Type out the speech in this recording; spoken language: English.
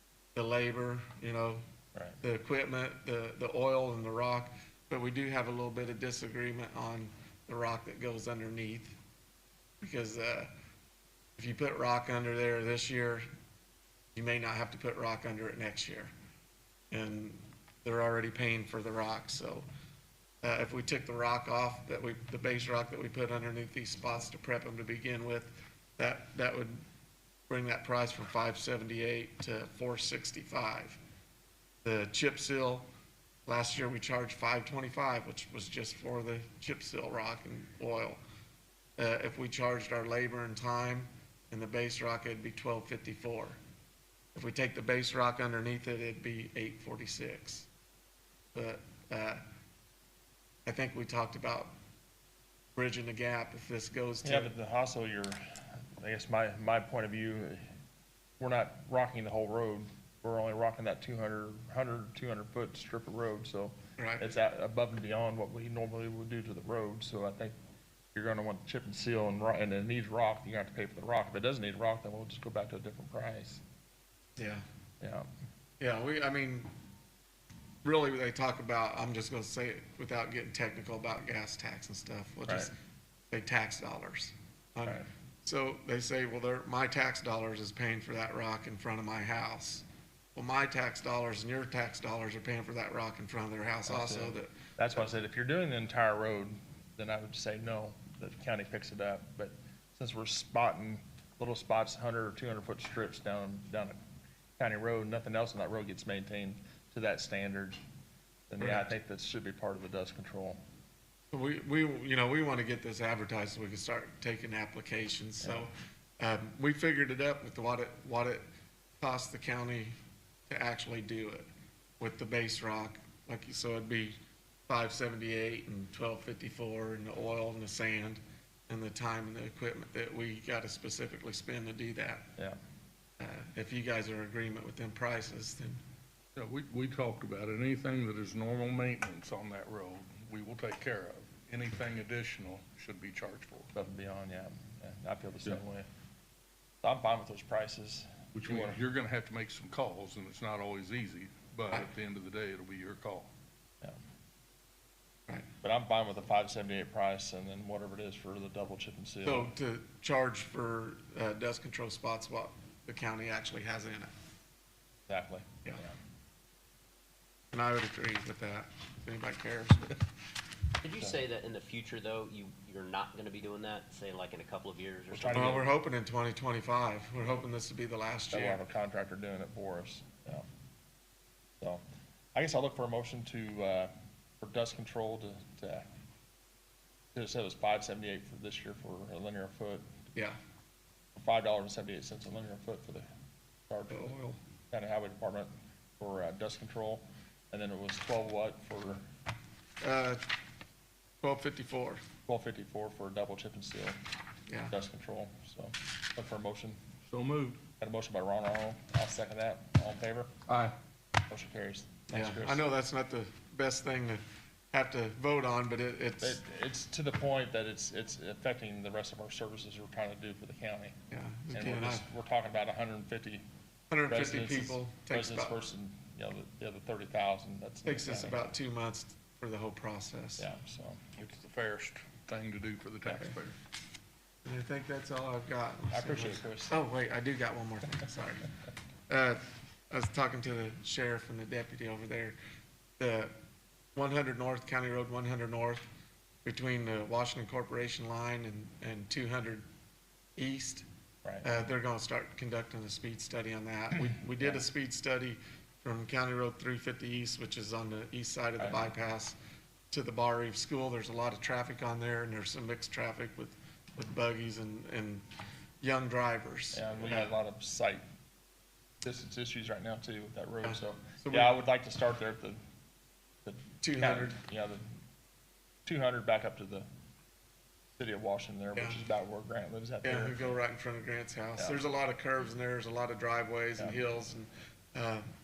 the labor, you know, Right. the equipment, the, the oil and the rock, but we do have a little bit of disagreement on the rock that goes underneath. Because, uh, if you put rock under there this year, you may not have to put rock under it next year. And they're already paying for the rock, so, uh, if we took the rock off that we, the base rock that we put underneath these spots to prep them to begin with, that, that would bring that price from five seventy-eight to four sixty-five. The chip seal, last year we charged five twenty-five, which was just for the chip seal rock and oil. Uh, if we charged our labor and time in the base rock, it'd be twelve fifty-four. If we take the base rock underneath it, it'd be eight forty-six. But, uh, I think we talked about bridging the gap if this goes Yeah, to, but the also you're, I guess my, my point of view, we're not rocking the whole road. We're only rocking that 200, 100, 200 foot strip of road, so right? it's out above and beyond what we normally would do to the road. So I think you're gonna want to chip and seal and rock, and it needs rock, you're gonna have to pay for the rock. If it doesn't need rock, then we'll just go back to a different price. Yeah. Yeah, Yeah, we, I mean, really, they talk about, I'm just gonna say it without getting technical about gas tax and stuff, which is, Right. they tax dollars. Um, Right. So they say, well, they're, my tax dollars is paying for that rock in front of my house. Well, my tax dollars and your tax dollars are paying for that rock in front of their house That's also it. that, that's why I said if you're doing the entire road, then I would say no, that the county picks it up. But since we're spotting little spots, 100 or 200 foot strips down, down a county road, nothing else on that road gets maintained to that standard, then yeah, I Correct. think that should be part of the dust control. We, we, you know, we want to get this advertised so we can start taking applications, so, um, we figured it up with what it, what it costs the county to actually do it with the base rock, like, you- so it'd be five seventy-eight and twelve fifty-four and the oil and the sand and the time and the equipment that we got to specifically spend to do that. Yeah. Uh, if you guys are in agreement with them prices, then, Yeah, we, we talked about it. Anything that is normal maintenance on that road, we will take care of. Anything additional should be charged for. Above and beyond, yeah. Yeah, I feel the same Yeah. way. So I'm fine with those prices. Which You means wanna- you're gonna have to make some calls, and it's not always easy, but at the end of the day, it'll be your call. Yeah. Right. But I'm fine with the 578 price and then whatever it is for the double chip and seal. so to charge for, uh, dust control spots, what the county actually has in it. Exactly. Yeah. And I would agree with that, if anybody cares. Did you say that in the future, though, you, you're not gonna be doing that, say like in a couple of years or We're trying something? to Well, get- we're hoping in twenty twenty-five, we're hoping this will be the last that we'll year. have a contractor doing it for us, yeah. So, I guess I'll look for a motion to, uh, for dust control to, to, it said it was five seventy-eight for this year for a linear foot, Yeah, five dollars and seventy-eight cents a linear foot for the, charge the for the oil, county highway department for, uh, dust control. And then it was twelve what for, uh, twelve fifty-four, twelve fifty-four for double chip and seal yeah. dust control, so, look for a motion. So moved. Got a motion by Ron Aron, I'll second that, all in favor? Aye. Motion carries. Thanks, Yeah, Chris. I know that's not the best thing to have to vote on, but it, It, it's, it's to the point that it's, it's affecting the rest of our services we're trying to do for the county. yeah. And we're just, we're talking about hundred and fifty Hundred and fifty residences, people, takes residents about, versus, you know, the- the other thirty thousand, that's. in the takes us county. about two months for the whole process. Yeah, so, It's the fairest thing to do for the taxpayer. And I think that's all I've got. I appreciate it, Chris. Oh, wait, I do got one more thing, sorry. Uh, I was talking to the sheriff and the deputy over there. The one hundred north, County Road one hundred north, between the Washington Corporation line and, and two hundred east. Right, Uh, they're gonna start conducting a speed study on that. We, we did a speed study from County Road three fifty east, which is on the east side of the Right. bypass, to the Bar Eve School. There's a lot of traffic on there, and there's some mixed traffic with, with buggies and, and young drivers. yeah, we got a lot of site distance issues right now too with that road, Yeah. so, So we- yeah, I would like to start there at the, the. Two hundred, Yeah, the two hundred back up to the city of Washington there, which Yeah. is about where Grant lives out yeah, there. who go right in front of Grant's house. Yeah. There's a lot of curves in there, there's a lot of driveways and Yeah. hills, and, uh,